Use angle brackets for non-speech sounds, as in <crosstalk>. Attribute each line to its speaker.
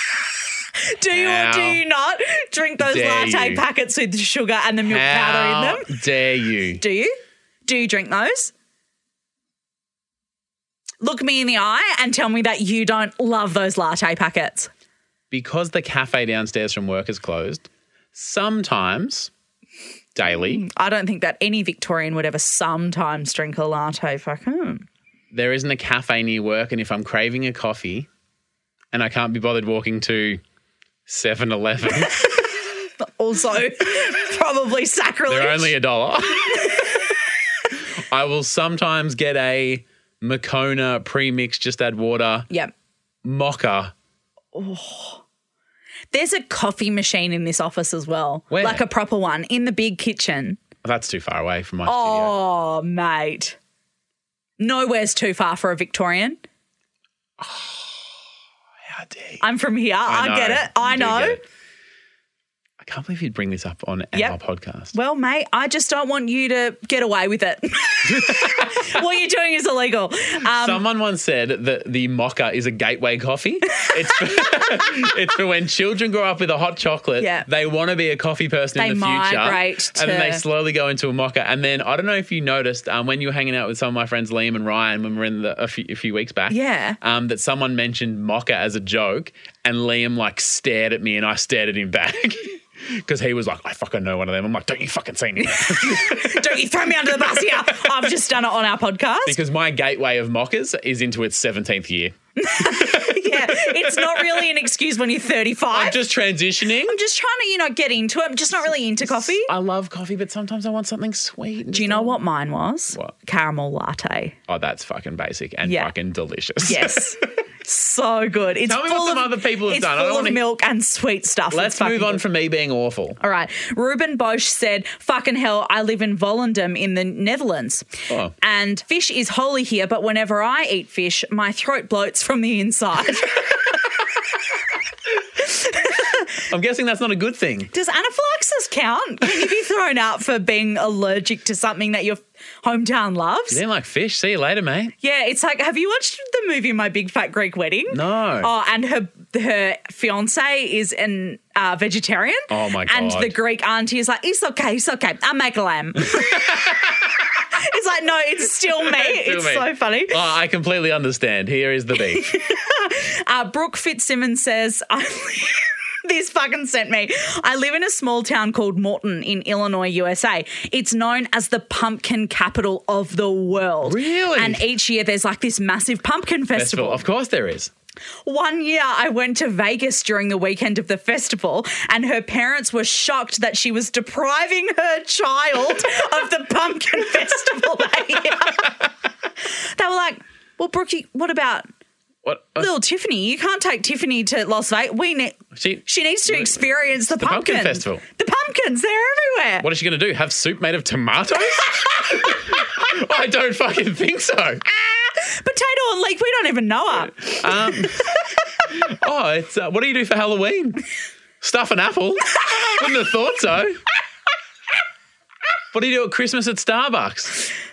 Speaker 1: do you or do
Speaker 2: How
Speaker 1: you not drink those
Speaker 2: dare
Speaker 1: latte
Speaker 2: you.
Speaker 1: packets with the sugar and the milk powder
Speaker 2: How
Speaker 1: in them?
Speaker 2: dare you?
Speaker 1: Do you? Do you drink those? Look me in the eye and tell me that you don't love those latte packets.
Speaker 2: Because the cafe downstairs from work is closed, sometimes, daily,
Speaker 1: I don't think that any Victorian would ever sometimes drink a latte. Fuck hmm.
Speaker 2: there isn't a cafe near work. And if I'm craving a coffee and I can't be bothered walking to 7 Eleven,
Speaker 1: Also, <laughs> probably sacrilege.
Speaker 2: they're only a dollar. I will sometimes get a Makona premix, just add water,
Speaker 1: Yep.
Speaker 2: mocha.
Speaker 1: There's a coffee machine in this office as well,
Speaker 2: Where?
Speaker 1: like a proper one in the big kitchen.
Speaker 2: That's too far away from my studio.
Speaker 1: Oh, mate. Nowhere's too far for a Victorian.
Speaker 2: How dare you?
Speaker 1: I'm from here. I,
Speaker 2: know.
Speaker 1: get it. I
Speaker 2: You do
Speaker 1: know.
Speaker 2: get it. I can't believe you'd bring this up on
Speaker 1: Yep.
Speaker 2: our podcast.
Speaker 1: Well, mate, I just don't want you to get away with it. <laughs> what you're doing is illegal. Um,
Speaker 2: Someone once said that the mocha is a gateway coffee. It's for, <laughs> it's for when children grow up with a hot chocolate.
Speaker 1: Yeah.
Speaker 2: They want to be a coffee person
Speaker 1: They
Speaker 2: in the
Speaker 1: migrate
Speaker 2: future. And then
Speaker 1: to-
Speaker 2: they slowly go into a mocha. And then I don't know if you noticed um, when you were hanging out with some of my friends, Liam and Ryan, when we were in the, a, few, a few weeks back,
Speaker 1: Yeah.
Speaker 2: um, that someone mentioned mocha as a joke. And Liam like stared at me and I stared at him back. <laughs> Because he was like, I fucking know one of them. I'm like, don't you fucking see me.
Speaker 1: <laughs> don't you throw me under the bus here. I've just done it on our podcast.
Speaker 2: because my gateway of mockers is into its 17th year.
Speaker 1: <laughs> yeah, it's not really an excuse when you're 35.
Speaker 2: I'm just transitioning.
Speaker 1: I'm just trying to, you know, get into it. I'm just not really into coffee.
Speaker 2: I love coffee, but sometimes I want something sweet.
Speaker 1: Do you know what mine was?
Speaker 2: What?
Speaker 1: Caramel latte.
Speaker 2: Oh, that's fucking basic and
Speaker 1: Yeah.
Speaker 2: fucking delicious.
Speaker 1: Yes. so good. It's
Speaker 2: Tell me
Speaker 1: full
Speaker 2: what some
Speaker 1: of,
Speaker 2: other people have
Speaker 1: it's
Speaker 2: done. I
Speaker 1: Full
Speaker 2: don't
Speaker 1: of
Speaker 2: wanna-
Speaker 1: milk and sweet stuff. It's
Speaker 2: <laughs> Let's
Speaker 1: fucking
Speaker 2: move on
Speaker 1: good.
Speaker 2: from me being awful.
Speaker 1: All right. Ruben Bosch said, fucking hell, I live in Volendam in the Netherlands.
Speaker 2: Oh.
Speaker 1: And fish is holy here, but whenever I eat fish, my throat bloats from the
Speaker 2: <laughs>
Speaker 1: inside.
Speaker 2: I'm guessing that's not a good thing.
Speaker 1: Does anaphylaxis count? Can you be thrown out for being allergic to something that your hometown loves?
Speaker 2: You didn't like fish. See you later, mate.
Speaker 1: Yeah, it's like, have you watched the movie My Big Fat Greek Wedding?
Speaker 2: No.
Speaker 1: Oh, and her her fiance is an uh, vegetarian.
Speaker 2: Oh, my
Speaker 1: And
Speaker 2: God.
Speaker 1: the Greek auntie is like, it's okay, it's okay. I make
Speaker 2: <laughs>
Speaker 1: lamb. it's like, no, it's still me.
Speaker 2: Still
Speaker 1: It's
Speaker 2: me.
Speaker 1: so funny.
Speaker 2: Oh, I completely understand. Here is
Speaker 1: <laughs>
Speaker 2: the beef.
Speaker 1: Uh, Brooke Fitzsimmons says, I live- <laughs> This fucking sent me. I live in a small town called Morton in Illinois, USA. It's known as the pumpkin capital of the world.
Speaker 2: Really?
Speaker 1: And each year there's like this massive pumpkin
Speaker 2: Festival.
Speaker 1: festival.
Speaker 2: Of course there is.
Speaker 1: One year I went to Vegas during the weekend of the festival, and her parents were shocked that she was depriving her
Speaker 2: <laughs>
Speaker 1: child of the pumpkin festival that year. they were like, Well, Brookie, what about
Speaker 2: What? uh,
Speaker 1: little Tiffany? You can't take Tiffany to Las Vegas. We need.
Speaker 2: she,
Speaker 1: She needs to experience the,
Speaker 2: pumpkin
Speaker 1: pumpkin.
Speaker 2: festival.
Speaker 1: The pumpkins, they're everywhere.
Speaker 2: what is she going to do? Have soup made of tomatoes? <laughs> I don't fucking think so.
Speaker 1: Potato and leek, we don't even know her.
Speaker 2: Um, <laughs> oh, it's uh, what do you do for Halloween? Stuff an apple? Wouldn't have thought so. What do you do at Christmas at Starbucks?